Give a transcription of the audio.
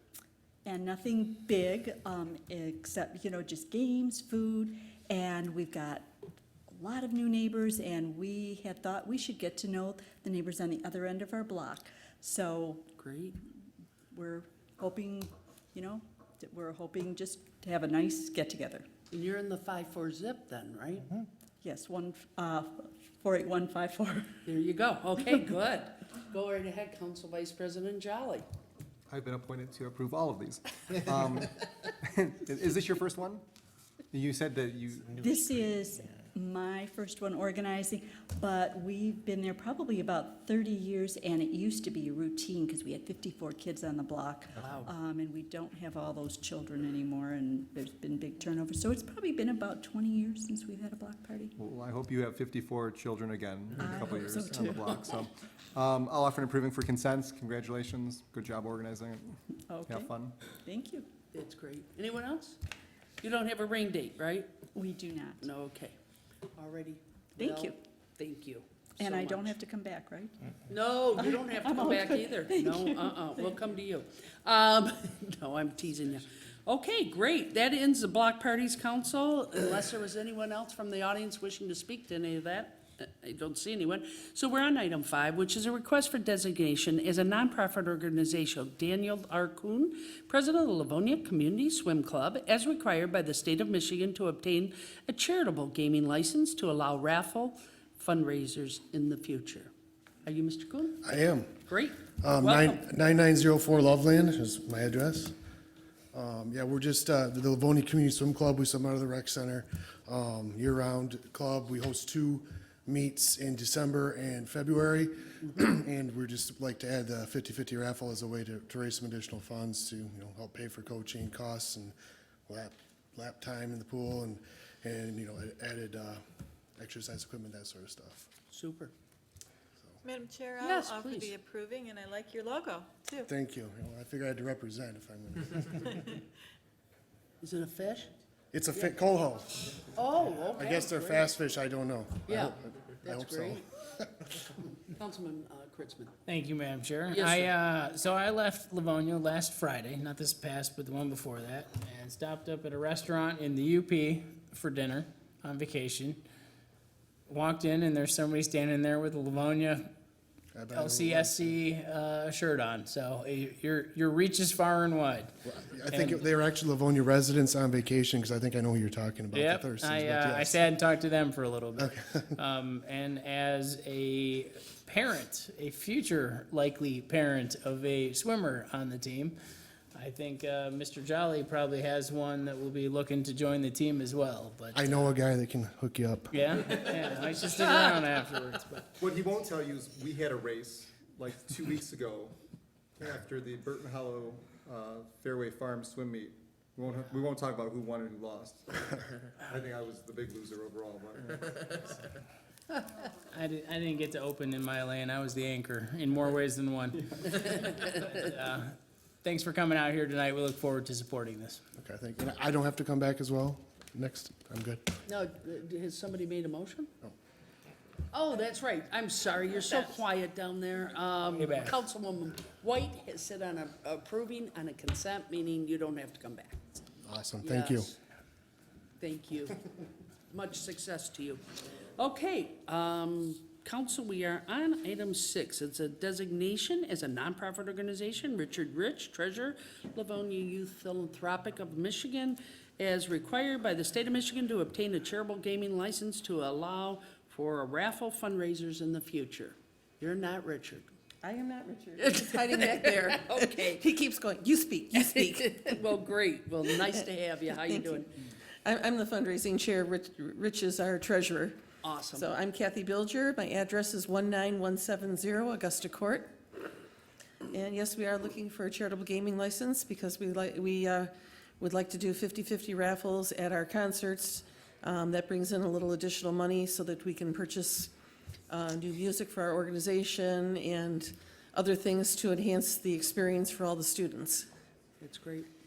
And nothing big, um, except, you know, just games, food, and we've got a lot of new neighbors, and we had thought we should get to know the neighbors on the other end of our block. So Great. we're hoping, you know, that we're hoping just to have a nice get-together. And you're in the five-four zip then, right? Yes, one, uh, four eight one five four. There you go. Okay, good. Go right ahead, Council Vice President Jolly. I've been appointed to approve all of these. Um, Is this your first one? You said that you, This is my first one organizing, but we've been there probably about thirty years, and it used to be a routine, because we had fifty-four kids on the block. Wow. Um, and we don't have all those children anymore, and there's been big turnover, so it's probably been about twenty years since we've had a block party. well, I hope you have 54 children again in I a couple hope of so years on the block, so. um, I'll offer an approving for consents. Congratulations. Good job organizing it. Okay, Have fun. thank you. That's great. Anyone else? You don't have a rain date, right? We do not, No, okay. Already. Thank Well, you. Thank you. and so I don't much. have to come back, right? No, you don't have to come back either. No, uh-uh, we'll come to you. Um, no, I'm teasing you. Okay, great. That ends the block parties council, unless there was anyone else from the audience wishing to speak to any of that. uh, I don't see anyone. So we're on item five, which is a request for designation as a nonprofit organization. Daniel R. Kuhn, president of the Livonia Community Swim Club, as required by the state of Michigan to obtain a charitable gaming license to allow raffle fundraisers in the future. Are you Mr. Kuhn? I am. Great. Um, Welcome. nine- 9904 Loveland is my address. Um, Yeah, we're just, uh, the Livonia Community Swim Club, we swim out of the rec center, um, year-round club. We host two meets in December and February. And we're just like to add the 50/50 raffle as a way to to raise some additional funds to, you know, help pay for coaching costs and lap, lap time in the pool and, and, you know, added uh, exercise equipment, that sort of stuff. Super. Madam Chair, Yes, I'll offer please. the approving, and I like your logo, too. Thank you. You know, I figured I had to represent if I'm going to. Is it a fish? It's a fi- coho. Oh, okay. I guess they're great. fast fish, I don't know. I Yeah, hope- I that's hope so. great. Councilman uh, Kritzman. Thank you, Madam Chair. Yes, I, sir. uh, so I left Livonia last Friday, not this past, but the one before that, and stopped up at a restaurant in the UP for dinner on vacation. Walked in and there's somebody standing there with a Livonia I bet it was- LCSC, uh, shirt on, so uh, your, your reach is far and wide. I think it- they were actually Livonia residents on vacation, because I think I know who you're talking about. the Yep, Thurston's, I, but uh, I yes. sat and talked to them for a little bit. Um, and as a parent, a future likely parent of a swimmer on the team, I think, uh, Mr. Jolly probably has one that will be looking to join the team as well, but, I know a guy that can hook you up. yeah, yeah, I just stick around afterwards, but. What he won't tell you is we had a race like two weeks ago after the Burton Hollow uh, Fairway Farm Swim Meet. We won't, we won't talk about who won and who lost. I think I was the big loser overall, but I didn't, I didn't get to open in my lane. I was the anchor in more ways than one. But, uh, Thanks for coming out here tonight. We look forward to supporting this. Okay, I think, and I don't have to come back as well next, I'm good. No, uh, has somebody made a motion? Oh, that's right. I'm sorry, you're so quiet down there. Um, Hey, back. Councilwoman White has said on a- approving on a consent, meaning you don't have to come back. Awesome, thank you. Yes. Thank you. Much success to you. Okay, um, council, we are on item six. It's a designation as a nonprofit organization, Richard Rich, Treasurer, Livonia Youth Philanthropic of Michigan, as required by the state of Michigan to obtain a charitable gaming license to allow for raffle fundraisers in the future. You're not Richard. I am not Richard. He's hiding back there. Okay. He keeps going, you speak, you speak. Well, great. Well, nice to have you. How you Thank you. doing? I'm, I'm the fundraising chair, Rich, Rich is our treasurer. Awesome. So I'm Kathy Bilger, my address is 19170 Augusta Court. And yes, we are looking for a charitable gaming license because we like, we uh, would like to do 50/50 raffles at our concerts. Um, That brings in a little additional money so that we can purchase uh, new music for our organization and other things to enhance the experience for all the students. That's great.